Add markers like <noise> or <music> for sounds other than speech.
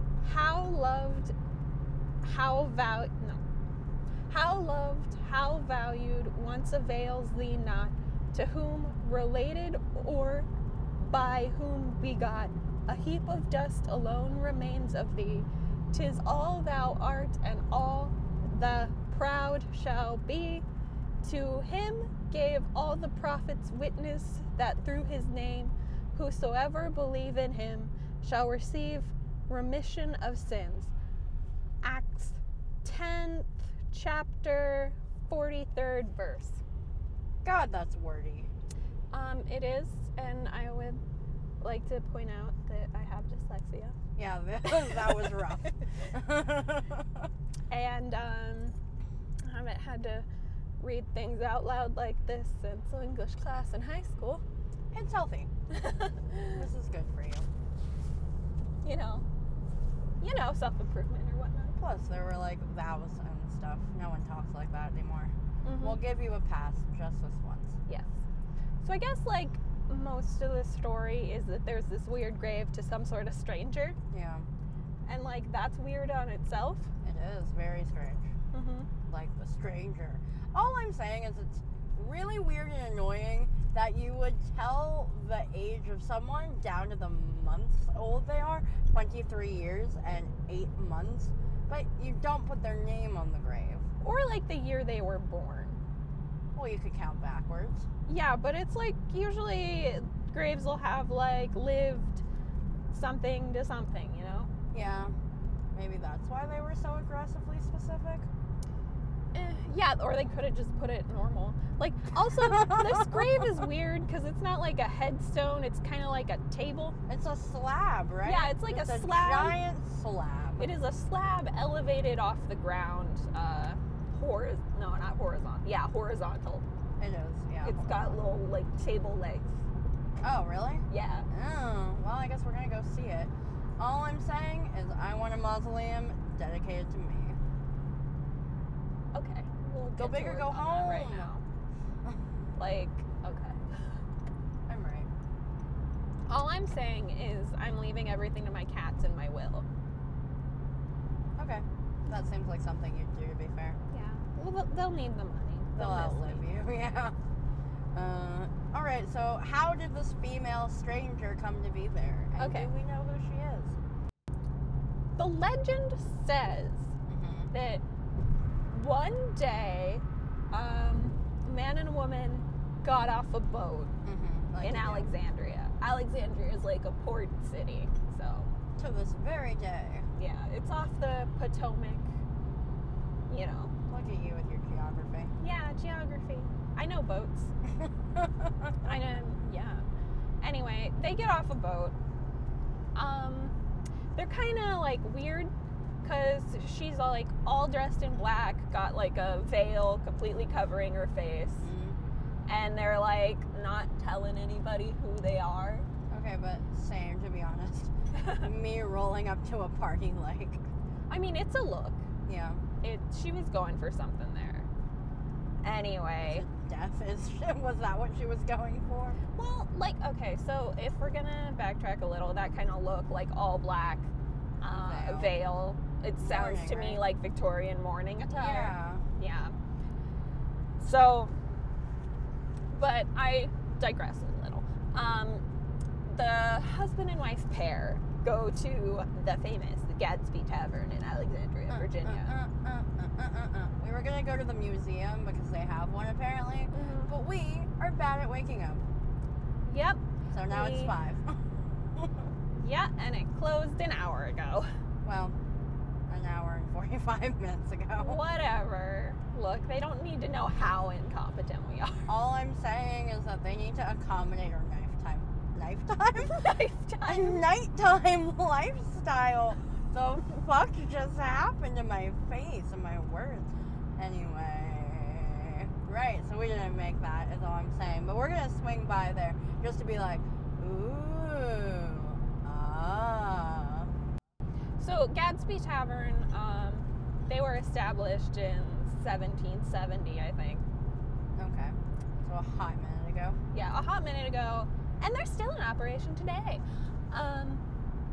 How loved, how val, no. how loved, how valued once avails thee not, to whom related or by whom begot, a heap of dust alone remains of thee. Tis all thou art, and all the proud shall be. To him gave all the prophets witness that through his name, whosoever believe in him shall receive remission of sins. Acts 10th chapter 43rd verse. God, that's wordy. Um, it is, and I would like to point out that I have dyslexia. Yeah, that, <laughs> that was <laughs> <laughs> rough. and um, I haven't had to read things out loud like this since English class in high school. <laughs> it's healthy. This is good for you. you know, you know, self improvement or whatnot. Plus, there were like vows and stuff. No one talks like that anymore. Mhm. We'll give you a pass just this once. yes. So I guess like most of the story is that there's this weird grave to some sort of stranger, Yeah, and like that's weird on itself. it is very strange. Mm-hmm. Like the stranger. All I'm saying is it's really weird and annoying that you would tell the age of someone down to the months old they are 23 years and 8 months but you don't put their name on the grave. Or like the year they were born. Well, you could count backwards. Yeah, but it's like usually graves will have like lived something to something, you know? Yeah. Maybe that's why they were so aggressively specific. Eh, yeah, or they could have just put it normal. Like, also, <laughs> this grave is weird because it's not like a headstone, it's kind of like a table. It's a slab, right? Yeah, it's like a Just slab. giant slab. It is a slab elevated off the ground, uh, horiz- no, not horizontal. Yeah, horizontal. It is, yeah. It's got little, like, table legs. Oh, really? Yeah. Oh, well, I guess we're gonna go see it. All I'm saying is I want a mausoleum dedicated to me. Okay. We'll Go get big to or work go on that Right home. now. Like, okay. I'm right. All I'm saying is I'm leaving everything to my cats in my will. Okay. That seems like something you'd do, to be fair. Yeah. Well, they'll- they'll need the money. They'll miss outlive me. you, <laughs> yeah. Uh, all right, so how did this female stranger come to be there? And Okay. Do we know who she is? The legend says Mm-hmm. that one day, um, a man and a woman got off a boat Mm-hmm. in Alexandria. Alexandria is like a port city, so To this very day. yeah, it's off the Potomac. You know. Look at you with your geography. Yeah, geography. I know boats. <laughs> I know. Yeah. Anyway, they get off a boat. Um, they're kind of like weird because she's all like all dressed in black, got like a veil completely covering her face, <laughs> Mm, and they're like not telling anybody who they are. okay, but same to be honest. <laughs> Me rolling up to a party like, I mean, it's a look. yeah, It. She was going for something there. Anyway. death is <laughs> was that what she was going for? Well, like okay, so if we're gonna backtrack a little, that kind of look like all black uh, Veil. veil. It sounds Mourning, to me right? like Victorian mourning attire. Yeah. So, but I digress a little. Um, the husband and wife pair go to the famous Gadsby Tavern in Alexandria, Uh, Virginia. uh, uh, uh, uh, uh, uh. We were gonna go to the museum because they have one apparently, Mhm. but we are bad at waking up, Yep. so now it's We- five. <laughs> Yeah, and it closed an hour ago. well, an hour and forty-five <laughs> minutes ago. Whatever. Look, they don't need to know how incompetent we are. <laughs> All I'm saying is that they need to accommodate our lifetime, <laughs> lifetime, a Lifetime. nighttime <laughs> lifestyle. The fuck just happened to my face and my words. Anyway, right? So we didn't make that. Is all I'm saying. But we're gonna swing by there just to be like, ooh, ah. So Gadsby Tavern, um, they were established in 1770, I think. Okay. So a hot minute ago. yeah, a hot minute ago, and they're still in operation today. Um,